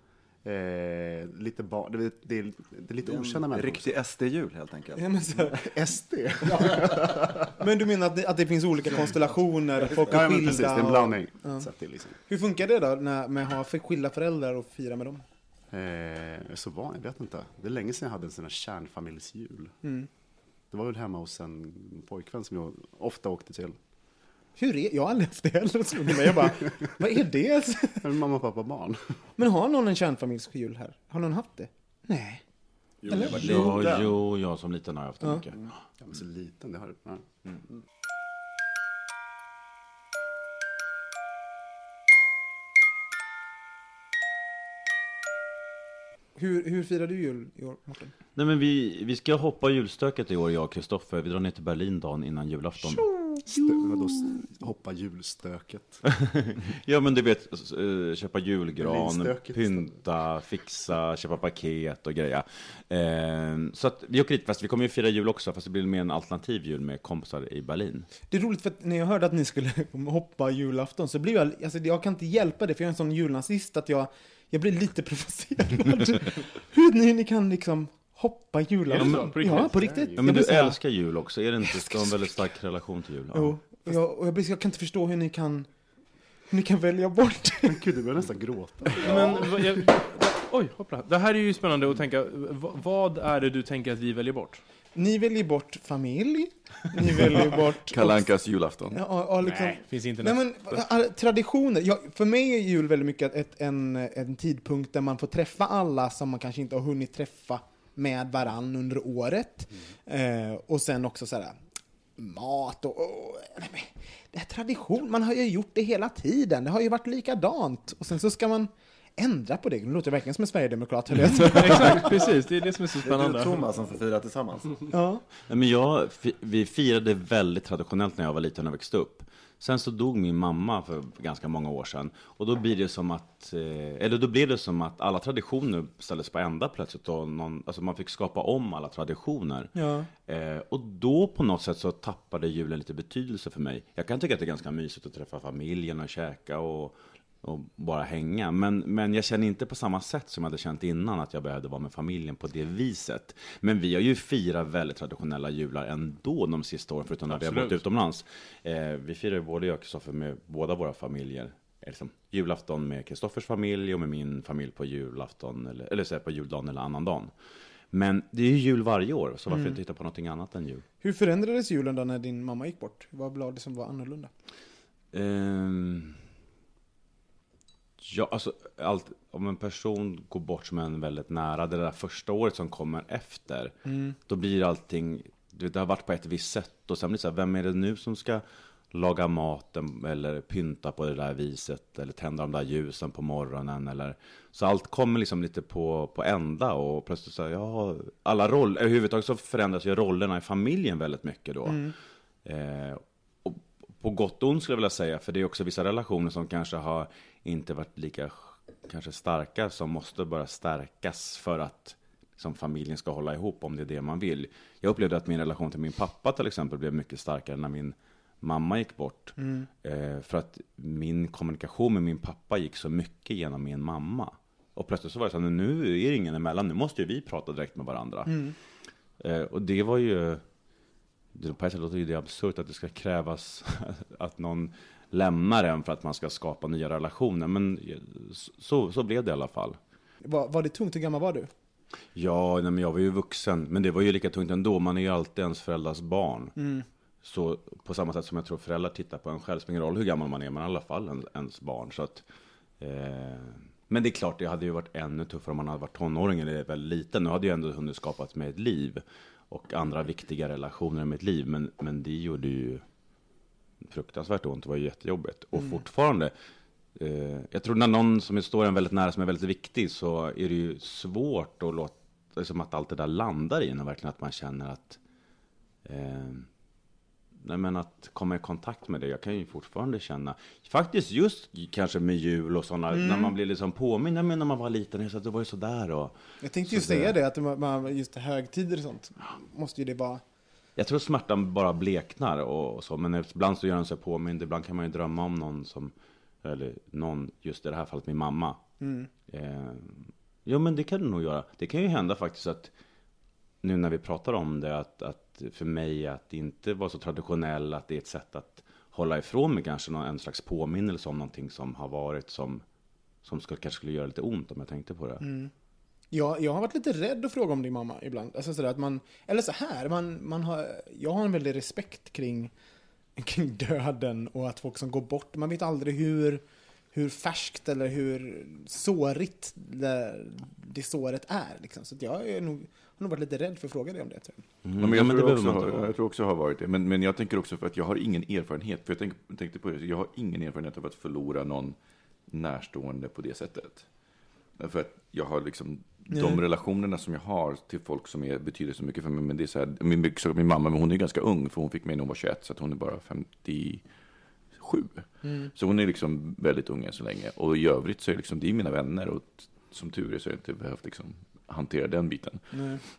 eh, lite barn. Det, är- det, är, det är lite okända människor. Riktig SD-jul helt enkelt. Ja, men, så, SD. men du menar att det, att det finns olika konstellationer? Folk Ja, är men skilda? precis, det är en och- blandning. Ja. Så att det liksom, Hur funkar det då när, med att ha för skilda föräldrar och fira med dem? eh, jag är så van, jag vet inte. Det är länge sedan jag hade en sån här kärnfamiljsjul. Mm. Det var väl hemma hos en pojkvän som jag ofta åkte till. Hur är, jag har aldrig haft det heller. Jag bara, vad är det? Men mamma, pappa, barn. Men har någon en kärnfamiljsjul här? Har någon haft det? Nej. Eller? Ja, jo, jag som liten har haft det Ja. mycket. Ja, men så liten, det har du. Ja. Hur, hur firar du jul i år, Mårten? Nej men vi, vi ska hoppa julstöket i år, jag och Kristoffer. Vi drar ner till Berlin dagen innan julafton. Stö- vadå, hoppa julstöket? Ja men du vet, eh, köpa julgran, pynta, fixa, köpa paket och greja. Eh, så att vi åker dit, fast vi kommer ju fira jul också, fast det blir mer en alternativ jul med kompisar i Berlin. Det är roligt för att när jag hörde att ni skulle hoppa julafton så blev jag, alltså jag kan inte hjälpa det för jag är en sån julnazist att jag, jag blir lite provocerad. hur ni, ni kan liksom hoppa julafton. På riktigt? Ja, på riktigt. Ja men du här- älskar jul också, är det inte? Du har en väldigt stark relation till jul. Ja. Jo, och jag, och jag, jag kan inte förstå hur ni kan, hur ni kan välja bort det. Men gud, du börjar nästan gråta. Men, jag, oj, hoppla. Det här är ju spännande att tänka. Vad är det du tänker att vi väljer bort? Ni väljer bort familj, ni väljer bort... Kalankas julafton. Ja, och, och liksom, Nej, finns inte Nej, men, traditioner. Ja, för mig är jul väldigt mycket ett, en, en tidpunkt där man får träffa alla som man kanske inte har hunnit träffa med varann under året. Eh, och sen också sådär mat och... och det är tradition. Man har ju gjort det hela tiden. Det har ju varit likadant. Och sen så ska man ändra på det. Nu låter jag verkligen som en sverigedemokrat. Exakt, precis. Det är det som är så Det är du och spännande. Thomas som får fira tillsammans. ja. Men jag, vi firade väldigt traditionellt när jag var liten och växte upp. Sen så dog min mamma för ganska många år sedan. Och då blir det som att, eh, eller då blev det som att alla traditioner ställdes på ända plötsligt. Och någon, alltså man fick skapa om alla traditioner. Ja. Eh, och då på något sätt så tappade julen lite betydelse för mig. Jag kan tycka att det är ganska mysigt att träffa familjen och käka och, och bara hänga. Men, men jag känner inte på samma sätt som jag hade känt innan att jag behövde vara med familjen på det viset. Men vi har ju firat väldigt traditionella jular ändå de sista åren, förutom när vi har Absolut. varit utomlands. Eh, vi firar ju både jag och Kristoffer med båda våra familjer. Liksom, julafton med Kristoffers familj och med min familj på julafton, eller, eller så här, på juldagen eller annandagen. Men det är ju jul varje år, så varför inte hitta på någonting annat än jul? Hur förändrades julen då när din mamma gick bort? Vad var det som var annorlunda? Ehm, Ja, alltså allt, om en person går bort som en väldigt nära, det där första året som kommer efter, då blir allting, du vet, det har varit på ett visst sätt. Och sen blir det så här, vem är det nu som ska laga maten eller pynta på det där viset eller tända de där ljusen på morgonen eller så allt kommer liksom lite på, på ända och plötsligt så här, ja, alla roller, överhuvudtaget så förändras ju rollerna i familjen väldigt mycket då. Eh, och på gott och ont skulle jag vilja säga, för det är också vissa relationer som kanske har inte varit lika kanske starka, som måste börja stärkas för att liksom, familjen ska hålla ihop om det är det man vill. Jag upplevde att min relation till min pappa till exempel blev mycket starkare när min mamma gick bort. Eh, för att min kommunikation med min pappa gick så mycket genom min mamma. Och plötsligt så var det så här, nu är det ingen emellan, nu måste ju vi prata direkt med varandra. Eh, och det var ju, det, på ett sätt låter ju det absurt att det ska krävas att någon lämnar en för att man ska skapa nya relationer. Men så, så blev det i alla fall. Var, var det tungt? Hur gammal var du? Ja, nej, men jag var ju vuxen, men det var ju lika tungt ändå. Man är ju alltid ens föräldrars barn. Så på samma sätt som jag tror föräldrar tittar på en själv, spelar ingen roll hur gammal man är, men i alla fall en, ens barn. Så att, eh, men det är klart, det hade ju varit ännu tuffare om man hade varit tonåring eller väldigt liten. Nu hade jag ändå hunnit skapat mig ett liv och andra viktiga relationer i mitt liv. Men, men det gjorde ju fruktansvärt ont, det var jättejobbigt. Och fortfarande, eh, jag tror när någon som står en väldigt nära som är väldigt viktig så är det ju svårt att låta, liksom att allt det där landar i en och verkligen att man känner att eh, Nej men att komma i kontakt med det, jag kan ju fortfarande känna Faktiskt just kanske med jul och sådana, när man blir liksom påmind Jag menar när man var liten, så att det var ju sådär och Jag tänkte ju säga det- att man- man, just högtider och sånt, måste ju det vara... Jag tror smärtan bara bleknar och, och så, men ibland så gör den sig påmind. Ibland kan man ju drömma om någon som, eller någon, just i det här fallet min mamma. Eh, jo, men det kan det nog göra. Det kan ju hända faktiskt att, nu när vi pratar om det, att, att för mig att inte vara så traditionell, att det är ett sätt att hålla ifrån mig kanske någon, en slags påminnelse om någonting som har varit som, som skulle, kanske skulle göra lite ont om jag tänkte på det. Jag, jag har varit lite rädd att fråga om din mamma ibland. Alltså sådär att man, eller så här, man, man har, jag har en väldig respekt kring, kring döden och att folk som går bort, man vet aldrig hur, hur färskt eller hur sårigt det, det såret är. Liksom. Så att jag är nog, har nog varit lite rädd för att fråga dig om det. Tror jag. Mm. Men Ja, jag, men det tror behöver också, ha- jag tror också har varit det. Men, men jag tänker också för att jag har ingen erfarenhet. För jag tänk, tänkte på det, jag har ingen erfarenhet av att förlora någon närstående på det sättet. För att jag har liksom, de relationerna som jag har till folk som är, betyder så mycket för mig. Men det är så här, min, min mamma, men hon är ganska ung, för hon fick mig när hon var 21, så hon är bara 57. Så hon är liksom väldigt ung än så länge. Och i övrigt så är liksom, det är mina vänner och som tur är så har jag inte behövt liksom hantera den biten. Nej.